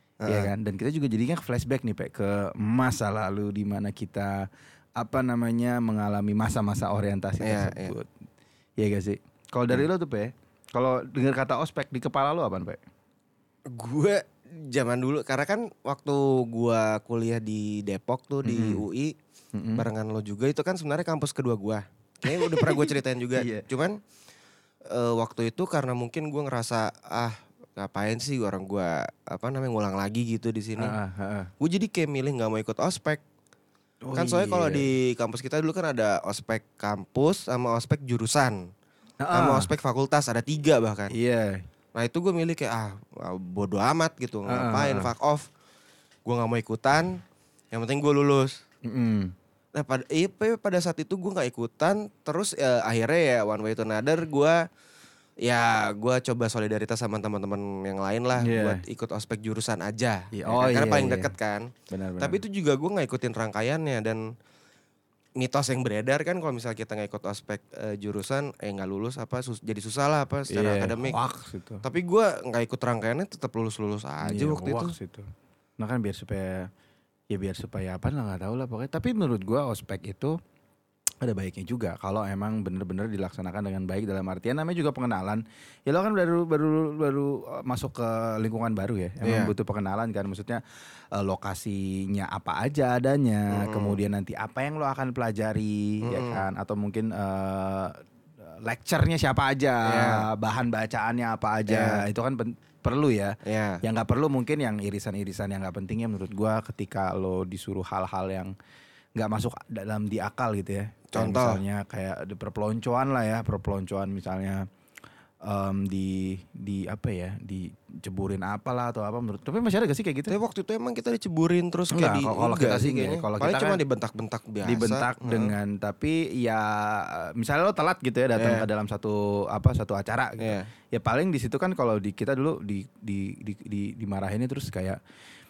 Ah. Iya kan? Dan kita juga jadinya flashback nih Pak ke masa lalu di mana kita apa namanya mengalami masa-masa orientasi Iya, Hmm. tersebut. Iya gak sih? Kalau dari lo tuh Pak, kalau dengar kata ospek di kepala lo apaan Pak? Gue zaman dulu karena kan waktu gua kuliah di Depok tuh di Mm-mm. UI Mm-mm. barengan lo juga itu kan sebenarnya kampus kedua gua. Ini udah pernah gue ceritain juga. Iya. Cuman eh, waktu itu karena mungkin gua ngerasa ah ngapain sih orang gua apa namanya ngulang lagi gitu di sini. Ah, ah, ah. Gue jadi kayak milih nggak mau ikut ospek. Oh kan soalnya iya. kalau di kampus kita dulu kan ada ospek kampus sama ospek jurusan, Ah, sama ah. ospek fakultas ada tiga bahkan. Iya. Nah itu gue milih kayak ah ah, bodo amat gitu Ah, ngapain ah, ah. fuck off. Gue nggak mau ikutan. Yang penting gue lulus. Mm-mm. Nah pada iya, pe- pada saat itu gue nggak ikutan. Terus eh, akhirnya ya one way to another gue ya gue coba solidaritas sama teman-teman yang lain lah Iya. buat ikut ospek jurusan aja. Iya, Ya oh kan? Karena iya, paling iya. deket kan. Benar benar. Tapi itu juga gue nggak ikutin rangkaiannya dan mitos yang beredar kan kalau misalnya kita nggak ikut ospek eh, jurusan eh nggak lulus apa sus- jadi susah lah apa secara Iya, akademik. gitu. hoax itu. Tapi gue nggak ikut rangkaiannya tetap lulus-lulus aja Iya, waktu itu. hoax itu. Nah kan biar supaya ya biar supaya apa lah nggak tahu lah pokoknya. Tapi menurut gua ospek itu ada baiknya juga kalau emang bener-bener dilaksanakan dengan baik dalam artian namanya juga pengenalan. Ya lo kan baru baru baru eh, masuk ke lingkungan baru ya. Emang Iya. butuh pengenalan kan maksudnya eh, lokasinya apa aja adanya, Mm-mm. kemudian nanti apa yang lo akan pelajari ya Mm-mm. kan atau mungkin eh lecture-nya siapa aja, Iya. bahan bacaannya apa aja. Itu kan pen- perlu ya Ya. yang nggak perlu mungkin yang irisan-irisan yang nggak penting ya menurut gua ketika lo disuruh hal-hal yang nggak masuk dalam di akal gitu ya Kayak Contoh. misalnya kayak di perpeloncoan lah ya perpeloncoan misalnya em, di di apa ya diceburin apalah atau apa menurut tapi masih ada gak sih kayak gitu Tapi waktu itu emang kita diceburin terus Enggak, kayak di kalau- kalau enggak kita sih enggak. kayaknya. Kalau Paling kita cuma kan dibentak-bentak biasa. dibentak Heeh. dengan tapi ya misalnya lo telat gitu ya datang Iya. ke dalam satu apa satu acara gitu Iya. ya paling di situ kan kalau di kita dulu di di di, di dimarahinnya terus kayak